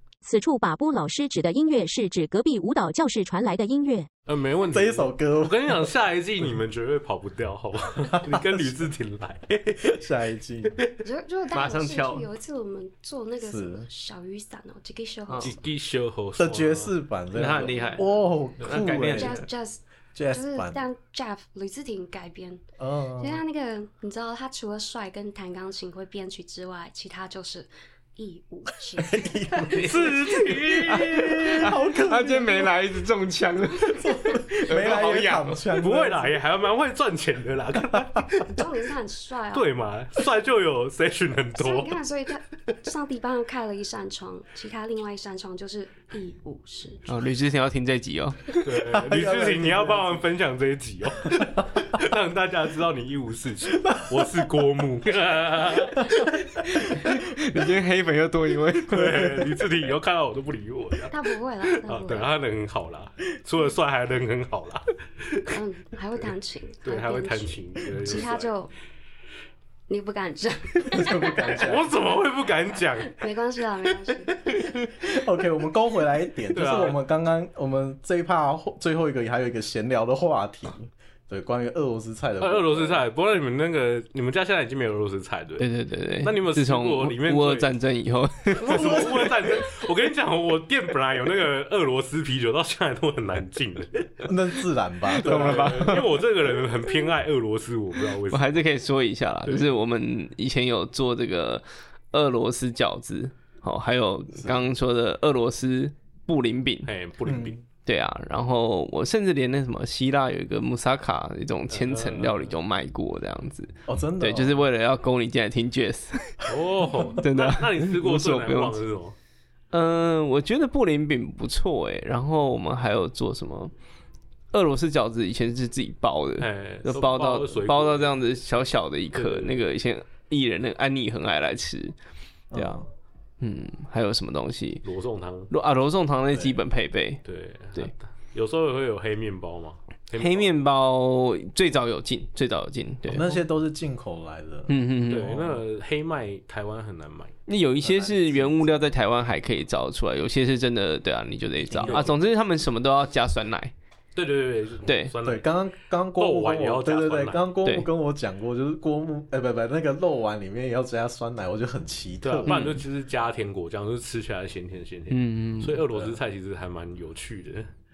此处把布老师指的音乐是指隔壁舞蹈教室传来的音乐。呃，没问题。这一首歌我跟你讲，下一季你们绝对跑不掉，好吧？你跟吕志廷来，下一季，如如果大马家有上兴跳趣，有一次我们做那个什么是小雨伞哦，这个时候嗯几滴修和的爵士版这那样很厉害哦，酷那改变欸了 Jazz Jazz 就 jazz 是版，让 Jeff 吕志廷改编。嗯 所以他那个，你知道，他除了帅跟弹钢琴会编曲之外，其他就是一无是 处。志廷好 可他今天没来，一直中枪，没来好也痒躺 枪，不会啦，也还蛮会赚钱的啦，重点是他很帅啊。。对嘛？帅就有 session 很所以多你，看，所以他上帝帮他开了一扇窗，其他另外一扇窗就是一无是嗯处。哦，吕志廷要听这 集哦。哎对，吕志廷，你要帮我们分享这一集哦， 让大家知道你一无是处。我是郭 牧，你今天黑粉又多一位，对，吕志廷以后看到我都不理我 了。他不会啦，他啊不，会对，。他人很好啦，除了帅还人很好啦，嗯，还会弹琴，对，还会编弹曲，琴，对其他就你不敢认，就不敢讲。哎我怎么会不敢 讲？没关系啦，没关系。 OK，我们勾回来一点，就对是啊我们刚刚我们这一趴后最后一个还有一个闲聊的话题，对，关于俄罗斯菜的部啊分。俄罗斯菜，不过你们那个你们家现在已经没有俄罗斯菜对不 对对？对对对。那你有没有自吃过从里面乌最俄战争以后，为 什么乌俄战争？我跟你讲，我店本来有那个俄罗斯啤酒，到现在都很难进的，那自然吧，对懂了吧？因为我这个人很偏爱俄罗斯，我不知道为什我么。还是可以说一下啦，就是我们以前有做这个俄罗斯饺子，哦，还有刚刚说的俄罗斯布林饼，哎，布林饼，对啊，然后我甚至连那什么希腊有一个穆萨卡一种千嗯层料理都卖过这样子，哦，真的哦，对，就是为了要勾你进来听 jazz。 嗯哦，真的啊那那你吃过无所最不难用忘的是什么？嗯，我觉得布林饼不错哎，然后我们还有做什么俄罗斯饺子，以前是自己包的，哎，就包到水包到果这样子小小的一颗对对，对那个以前艺人那个安妮很爱来吃，对啊，哦嗯，还有什么东西？罗宋汤，罗啊罗宋糖那对基本配备，对对，有时候也会有黑面包嘛，黑面包最早有进，最早有进，对哦，那些都是进口来的。嗯嗯包。对，嗯，那个黑麦台湾很难买，那有一些是原物料在台湾还可以找得出来，有些是真的，对啊，你就得找有啊。总之他们什么都要加酸奶，对对对对酸奶对，刚刚刚刚郭肉牧丸跟也要我，对加对酸对，奶刚刚郭牧对跟我讲过，就是郭牧，哎、不不，那个肉丸里面也要加酸奶，我觉得很奇对啊，特不。然就其实加甜果酱，就是吃起来咸甜咸甜。嗯，所以俄罗斯菜其实还蛮有趣的，